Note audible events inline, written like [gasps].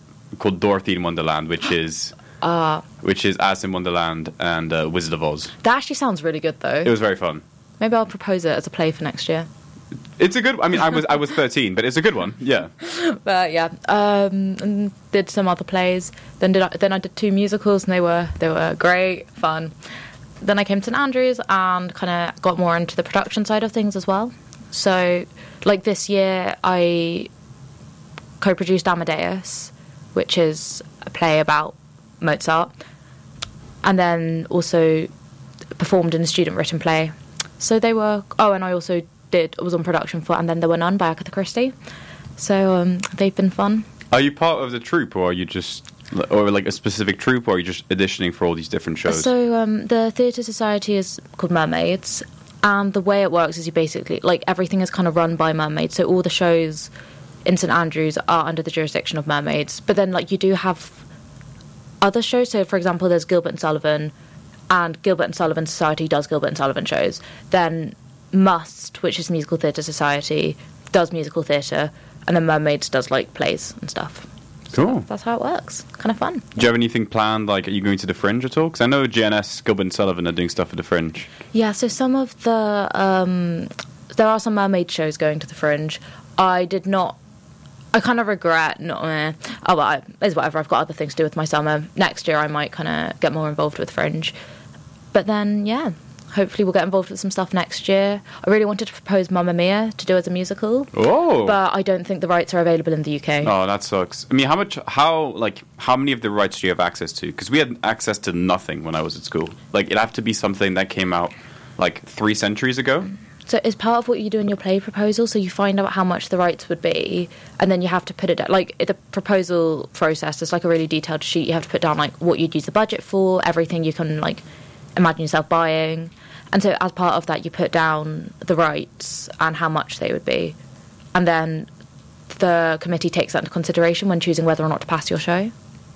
called Dorothy in Wonderland, which [gasps] is Uh, which is Alice in Wonderland and uh, Wizard of Oz. that actually sounds really good, though. It was very fun. Maybe I'll propose it as a play for next year. It's a good. I mean, I was I was 13, but it's a good one. Yeah. [laughs] But yeah, um, did some other plays. Then did I, then I did two musicals, and they were they were great fun. Then I came to St Andrews and kind of got more into the production side of things as well. So, like this year, I co-produced Amadeus, which is a play about Mozart, and then also performed in a student-written play. So they were. Oh, and I also did was on production for And Then There Were None by Agatha Christie. So um, they've been fun. Are you part of the troupe, or are you just, or like a specific troupe, or are you just auditioning for all these different shows? So um, the theatre society is called Mermaids, and the way it works is you basically like everything is kind of run by mermaids. So all the shows in St Andrews are under the jurisdiction of mermaids. But then like you do have other shows. So for example, there's Gilbert and Sullivan, and Gilbert and Sullivan Society does Gilbert and Sullivan shows. Then Must, which is Musical Theatre Society, does musical theatre, and then Mermaids does like plays and stuff. cool. That's how it works. Kind of fun. Do you have anything planned? Like, are you going to the Fringe at all? Because I know G&S, Gilbert and Sullivan are doing stuff at the Fringe. Yeah, so some of the um, there are some mermaid shows going to the Fringe. I did not. I kind of regret not. Eh, oh, well, I, it's whatever. I've got other things to do with my summer. Next year, I might kind of get more involved with Fringe. But then, yeah, hopefully we'll get involved with some stuff next year. I really wanted to propose Mamma Mia to do as a musical, Oh. but I don't think the rights are available in the UK. Oh, that sucks. I mean, how much? How like how many of the rights do you have access to? Because we had access to nothing when I was at school. Like it'd have to be something that came out like three centuries ago. So it's part of what you do in your play proposal. So you find out how much the rights would be, and then you have to put it down. Like the proposal process is like a really detailed sheet. You have to put down like what you'd use the budget for, everything you can like imagine yourself buying, and so as part of that, you put down the rights and how much they would be, and then the committee takes that into consideration when choosing whether or not to pass your show.